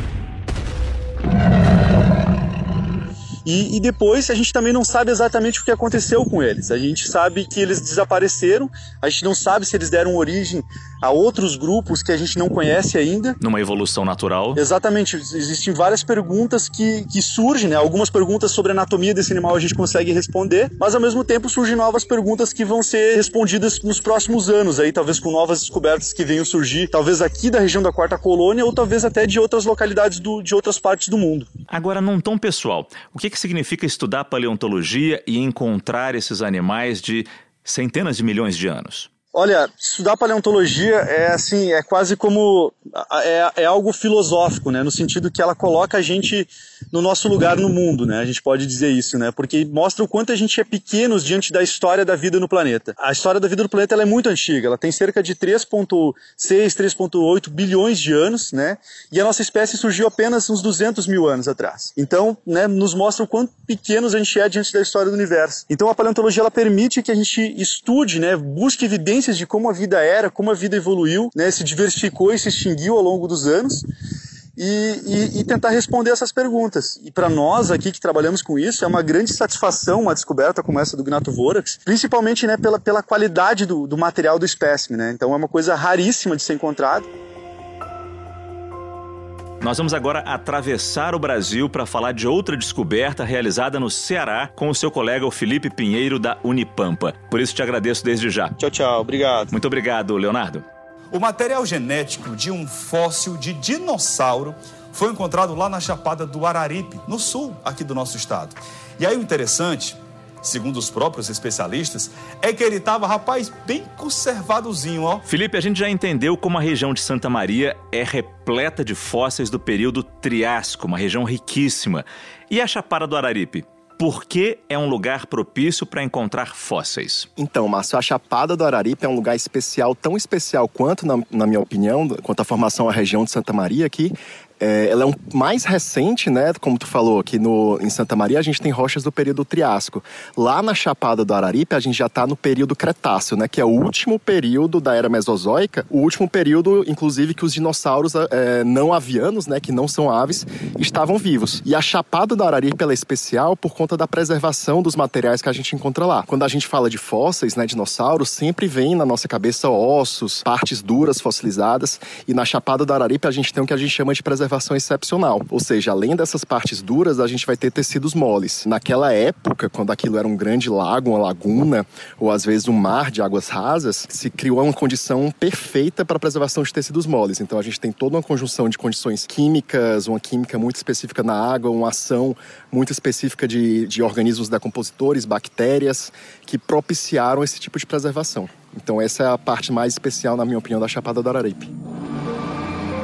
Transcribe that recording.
E, e, depois a gente também não sabe exatamente o que aconteceu com eles. A gente sabe que eles desapareceram, a gente não sabe se eles deram origem a outros grupos que a gente não conhece ainda. Numa evolução natural. Exatamente. Existem várias perguntas que, que surgem, né? Algumas perguntas sobre a anatomia desse animal a gente consegue responder, mas ao mesmo tempo surgem novas perguntas que vão ser respondidas nos próximos anos, aí talvez com novas descobertas que venham surgir, talvez aqui da região da Quarta Colônia ou talvez até de outras localidades do, de outras partes do mundo. Agora, num tom pessoal, o que, que significa estudar paleontologia e encontrar esses animais de centenas de milhões de anos? Olha, estudar paleontologia é assim, é quase como é, é, algo filosófico, né? No sentido que ela coloca a gente no nosso lugar no mundo, né? A gente pode dizer isso, né? Porque mostra o quanto a gente é pequeno diante da história da vida no planeta. A história da vida no planeta é muito antiga, ela tem cerca de 3,6, 3,8 bilhões de anos, né? E a nossa espécie surgiu apenas uns 200 mil anos atrás. Então, né, nos mostra o quanto pequenos a gente é diante da história do universo. Então, a paleontologia ela permite que a gente estude, né? Busque evidências de como a vida era, como a vida evoluiu, né, se diversificou e se extinguiu ao longo dos anos. E, e, e, tentar responder essas perguntas. E para nós aqui que trabalhamos com isso, é uma grande satisfação uma descoberta como essa do Gnatovorax, principalmente né, pela, pela qualidade do, do material do espécime. Né? Então é uma coisa raríssima de ser encontrado. Nós vamos agora atravessar o Brasil para falar de outra descoberta realizada no Ceará com o seu colega o Felipe Pinheiro da Unipampa. Por isso te agradeço desde já. Tchau, tchau. Obrigado. Muito obrigado, Leonardo. O material genético de um fóssil de dinossauro foi encontrado lá na Chapada do Araripe, no sul aqui do nosso estado. E aí o interessante segundo os próprios especialistas, é que ele estava, rapaz, bem conservadozinho, ó. Felipe, a gente já entendeu como a região de Santa Maria é repleta de fósseis do período Triássico, uma região riquíssima. E a Chapada do Araripe? Por que é um lugar propício para encontrar fósseis? Então, Márcio, a Chapada do Araripe é um lugar especial, tão especial quanto, na, na minha opinião, quanto a formação da região de Santa Maria aqui, é, ela é um mais recente, né? Como tu falou, aqui no, em Santa Maria a gente tem rochas do período Triássico. Lá na Chapada do Araripe a gente já está no período Cretáceo, né? Que é o último período da era Mesozoica, o último período, inclusive, que os dinossauros é, não avianos, né? Que não são aves, estavam vivos. E a Chapada do Araripe é especial por conta da preservação dos materiais que a gente encontra lá. Quando a gente fala de fósseis, né? Dinossauros, sempre vem na nossa cabeça ossos, partes duras fossilizadas. E na Chapada do Araripe a gente tem o que a gente chama de preservação preservação excepcional. Ou seja, além dessas partes duras, a gente vai ter tecidos moles. Naquela época, quando aquilo era um grande lago, uma laguna, ou às vezes um mar de águas rasas, se criou uma condição perfeita para a preservação de tecidos moles. Então a gente tem toda uma conjunção de condições químicas, uma química muito específica na água, uma ação muito específica de, de organismos decompositores, bactérias, que propiciaram esse tipo de preservação. Então essa é a parte mais especial, na minha opinião, da Chapada do Araripe.